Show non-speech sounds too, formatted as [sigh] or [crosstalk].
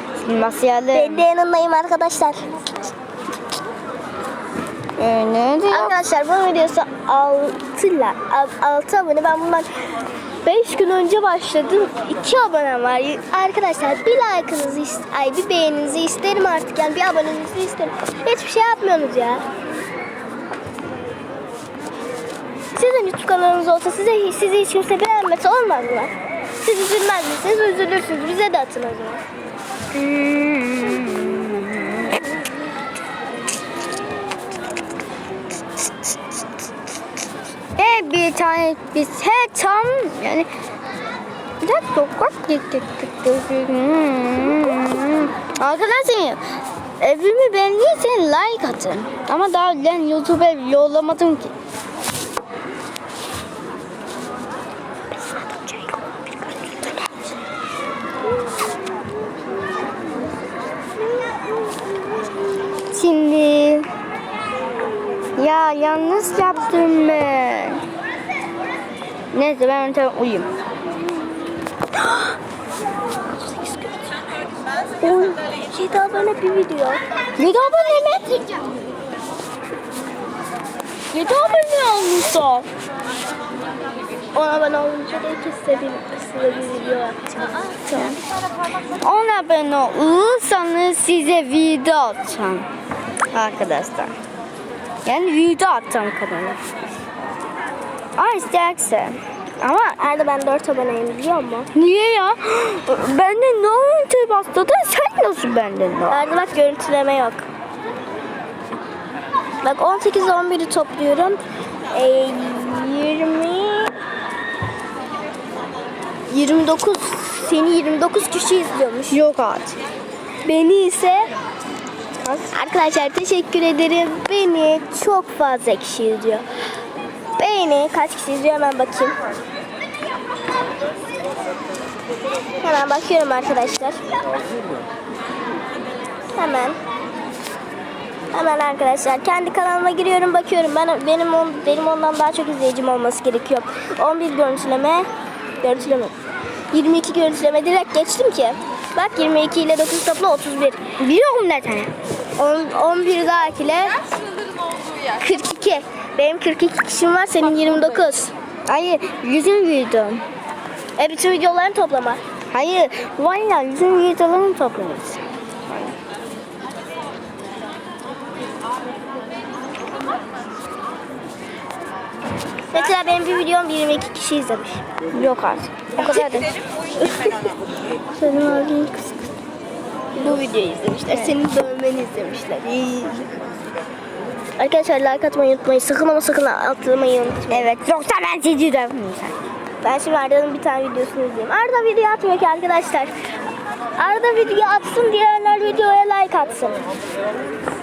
Başlayalım. Ben de yanındayım arkadaşlar. Ee, ne diyor? Arkadaşlar bu videosu 6 like, 6 abone. Ben bundan 5 gün önce başladım. 2 abonem var. Arkadaşlar bir like'ınızı, ay bir beğeninizi isterim artık. Yani bir abonenizi isterim. Hiçbir şey yapmıyorsunuz ya. Sizin YouTube kanalınız olsa size sizi hiç kimse beğenmese olmaz mı? Siz üzülmez misiniz? Üzülürsünüz. Bize de atın o zaman. He bir tane biz he tam yani bir de sokak gittik. Hmm. Arkadaşlar evimi beğendiyseniz like atın. Ama daha ben YouTube'a yollamadım ki. Şimdi ya yalnız yaptım ben. Neyse ben önce uyuyayım. [gasps] Oy, 7 abone bir video. 7 abone mi? 7 abone olmuşlar. Ona abone olunca da ikisi bir, size bir video yapacağım. 10 abone olursanız size video atacağım. Arkadaşlar. Yani video atacağım kanala. Ay istersen. Ama Arda ben 4 aboneyim biliyor musun? niye ya? [gasps] Benden ne olunca başladı? Sen nasıl benden ne? Arda bak görüntüleme yok. Bak 18 11'i topluyorum. Ee, 20 29 seni 29 kişi izliyormuş. Yok artık. Beni ise Arkadaşlar teşekkür ederim. Beni çok fazla kişi izliyor. Beni kaç kişi izliyor hemen bakayım. Hemen bakıyorum arkadaşlar. Hemen. Hemen arkadaşlar kendi kanalıma giriyorum bakıyorum. Ben benim on, benim ondan daha çok izleyicim olması gerekiyor. 11 görüntüleme görüntüleme 22 görüntüleme direkt geçtim ki. Bak 22 ile 9 topla 31. Biliyorum tane. 10, 11 dahakiyle 42. Benim 42 kişim var senin 29. Hayır, yüzüm videom. E bütün videoların toplama. Hayır, var ya yüzüm videolarını toplamış. Mesela benim bir videom 22 kişi izlemiş. Yok artık. O kadar da. Senin kız. Bu videoyu izlemişler. Senin dövmeni izlemişler. İyi. Arkadaşlar like atmayı unutmayın. Sakın ama sakın atmayı unutmayın. Evet, yoksa ben sizi dövmeyeceğim. Ben şimdi Arda'nın bir tane videosunu izleyeyim. Arda video atmıyor ki arkadaşlar. Arda video atsın, diğerler videoya like atsın.